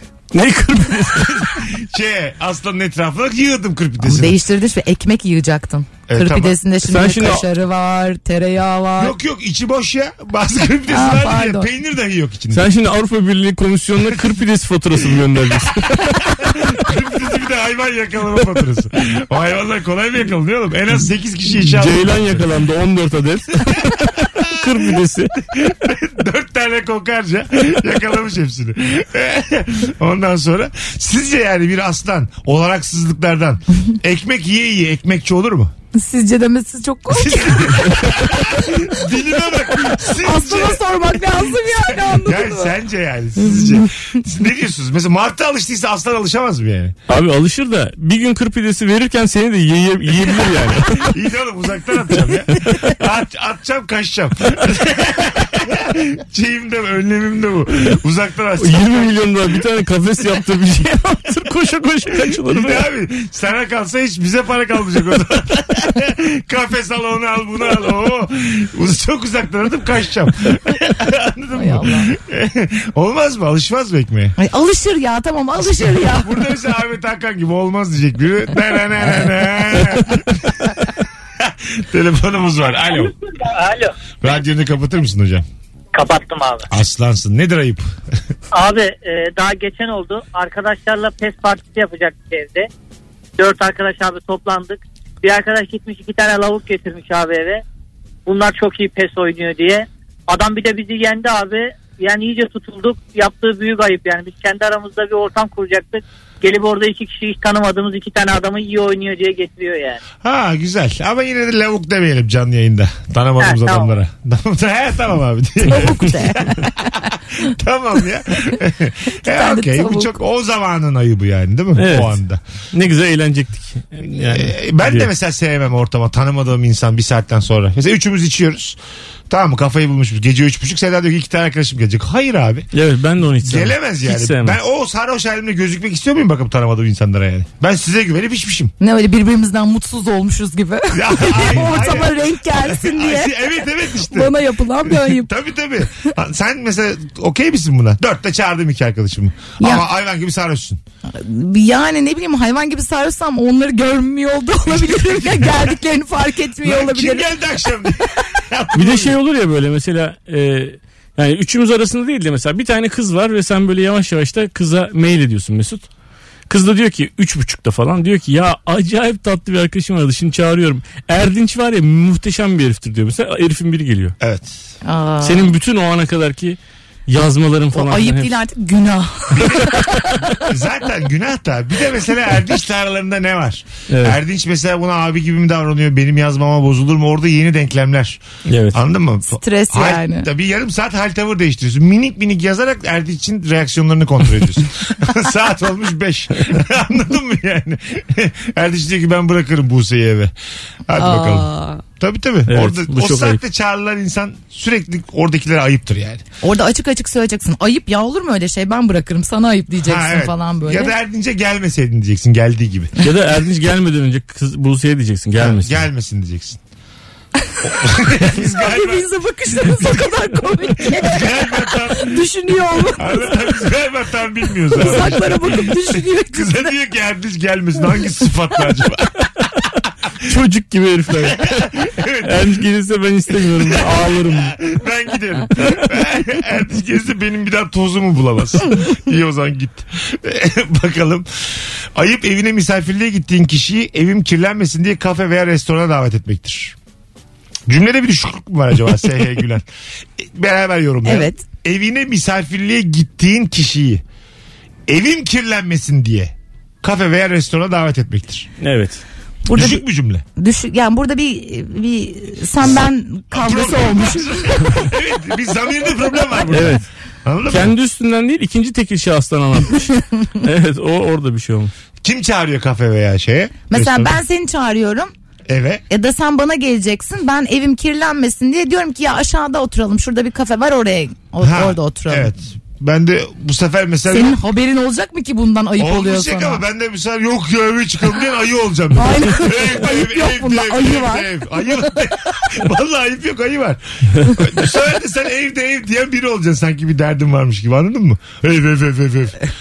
Ne kırmızı? Şey aslanın etrafına yığdım kır Ama pidesini. değiştirdin şimdi ekmek yiyecektin. E, Kır tamam. pidesinde Sen şimdi, şimdi- kaşarı var, tereyağı var. Yok yok içi boş ya. Bazı kır pidesi Ha, var diye pardon. peynir dahi yok içinde. Sen şimdi Avrupa Birliği Komisyonu'na kır pidesi faturası mı göndereceksin? Kır pidesi bir de hayvan yakalama faturası. O hayvanlar kolay mı yakalanıyor oğlum? En az 8 kişi işe aldı. Ceylan yakalandı 14 adet. kır pidesi. 4 tane kokarca yakalamış hepsini. Ondan sonra sizce yani bir aslan olaraksızlıklardan ekmek yiye yiye ekmekçi olur mu? Sizce demesi çok komik. Dilime bak. Sizce. Aslına sormak lazım yani anladın Yani mı? sence yani sizce. Siz ne diyorsunuz? Mesela martı alıştıysa aslan alışamaz mı yani? Abi alışır da bir gün kır pidesi verirken seni de yiye, yiyebilir yani. İyi de oğlum uzaktan atacağım ya. At, atacağım kaçacağım. Şeyim de bu, önlemim de bu. Uzaktan atacağım. 20 milyon lira bir tane kafes yaptı bir şey yaptı. Koşa koşa İyi kaçılır de ya. abi sana kalsa hiç bize para kalmayacak o zaman. Kafes al onu al bunu al. Oo. Uz- Çok uzaktan atıp kaçacağım. Anladın Hay mı? Allah. Olmaz mı? Alışmaz mı ekmeğe? Ay, alışır ya tamam alışır ya. Burada mesela Ahmet Hakan gibi olmaz diyecek biri. Ne, ne, ne, ne, ne. Telefonumuz var. Alo. Alo. Radyonu kapatır mısın hocam? Kapattım abi. Aslansın. Nedir ayıp? Abi e, daha geçen oldu. Arkadaşlarla pes partisi yapacaktık evde. Dört arkadaş abi toplandık. Bir arkadaş gitmiş iki tane lavuk getirmiş abi eve. Bunlar çok iyi pes oynuyor diye. Adam bir de bizi yendi abi. Yani iyice tutulduk. Yaptığı büyük ayıp yani. Biz kendi aramızda bir ortam kuracaktık. Gelip orada iki kişi hiç tanımadığımız iki tane adamı iyi oynuyor diye getiriyor yani. Ha güzel. Ama yine de lavuk demeyelim canlı yayında. Tanımadığımız Ha, tamam. adamlara. Tamam. He, tamam abi. Tavuk de. tamam ya. e, tane okey. Bu tavuk. çok o zamanın ayıbı yani değil mi? Evet. O anda. Ne güzel eğlenecektik. E, ben de diyor. mesela sevmem ortama tanımadığım insan bir saatten sonra. Mesela üçümüz içiyoruz. Tamam mı? Kafayı bulmuşuz. Gece üç buçuk. Seda diyor ki iki tane arkadaşım gelecek. Hayır abi. Evet ben de onu hiç sevmem. Gelemez Hiç yani. sevmem. Ben o sarhoş halimle gözükmek istiyor muyum bakıp tanımadığım insanlara yani? Ben size güvenip içmişim. Ne öyle birbirimizden mutsuz olmuşuz gibi. Ya, hayır, Ortama hayır. renk gelsin diye. Ay, evet evet işte. Bana yapılan bir ayıp. Tabii tabii. Ha, Sen mesela okey misin buna? Dörtte çağırdım iki arkadaşımı. Ya. Ama hayvan gibi sarhoşsun. Yani ne bileyim hayvan gibi sarılsam onları görmüyor da olabilirim. ya geldiklerini fark etmiyor Lan kim olabilirim. geldi akşam diye. Bir de şey olur ya böyle mesela e, yani üçümüz arasında değil de mesela bir tane kız var ve sen böyle yavaş yavaş da kıza mail ediyorsun Mesut. Kız da diyor ki üç buçukta falan diyor ki ya acayip tatlı bir arkadaşım vardı şimdi çağırıyorum. Erdinç var ya muhteşem bir heriftir diyor mesela herifin biri geliyor. Evet. Aa, Şey, Senin bütün o ana kadarki yazmaların o falan. ayıp hep- değil artık günah. Zaten günah da. Bir de mesela Erdinç'le aralarında ne var? Evet. Erdinç mesela buna abi gibi mi davranıyor? Benim yazmama bozulur mu? Orada yeni denklemler. Evet. Anladın mı? Stres yani. Tabii yarım saat hal tavır değiştiriyorsun. Minik minik yazarak Erdinç'in reaksiyonlarını kontrol ediyorsun. saat olmuş 5. Anladın mı yani? Erdinç diyor ki ben bırakırım Buse'yi eve. Hadi bakalım. Aa. Tabii tabii. Evet, bu Orada, o çok saatte çağrılan insan sürekli oradakilere ayıptır yani. Orada açık açık söyleyeceksin. Ayıp ya olur mu öyle şey ben bırakırım sana ayıp diyeceksin Ha, evet. falan böyle. Ya da Erdinç'e gelmeseydin diyeceksin geldiği gibi. Ya da Erdinç gelmeden önce kız Buse'ye diyeceksin gelmesin. Ha, gelmesin diyeceksin. Biz galiba, Birbirinize bakışlarınız o kadar komik ki. Düşünüyor olmak. Abi, biz galiba tam bilmiyoruz. abi. Uzaklara bakıp düşünüyor. Kıza diyor ki Erdinç gelmesin. Hangi sıfatla acaba? Çocuk gibi herifler. Erdinç gelirse ben istemiyorum ağlarım. Ben giderim. Ertesi gelirse benim bir daha tozumu bulamaz. İyi o zaman git. Bakalım. Ayıp evine misafirliğe gittiğin kişiyi evim kirlenmesin diye kafe veya restorana davet etmektir. Cümlede bir düşüklük mü var acaba S.H. Gülen? E, Beraber yorumlayalım. Evet. Evine misafirliğe gittiğin kişiyi evim kirlenmesin diye kafe veya restorana davet etmektir. Evet. Burada Düşük bir cümle. bir, düşün, yani burada bir, bir sen ben kavgası Problem. olmuş. evet bir zamirde problem var burada. Evet. Anladın mı? Kendi üstünden değil ikinci tekil şahıstan anlatmış. evet o orada bir şey olmuş. Kim çağırıyor kafe veya şeye? Mesela Restorana? ben seni çağırıyorum Eve. ya da sen bana geleceksin. Ben evim kirlenmesin diye diyorum ki ya aşağıda oturalım. Şurada bir kafe var oraya o- Ha, orada oturalım. Evet. Ben de bu sefer mesela... Senin haberin olacak mı ki bundan ayıp oluyor Olmayacak sana? ama ben de bu sefer yok ya eve çıkalım diyen ayı olacağım. Aynen. Ayıp yok bunda, ayı var. Ev, ayı var. Vallahi ayıp yok ayı var. bu sefer de sen evde ev diyen biri olacaksın sanki bir derdin varmış gibi anladın mı? Ev ev ev ev ev.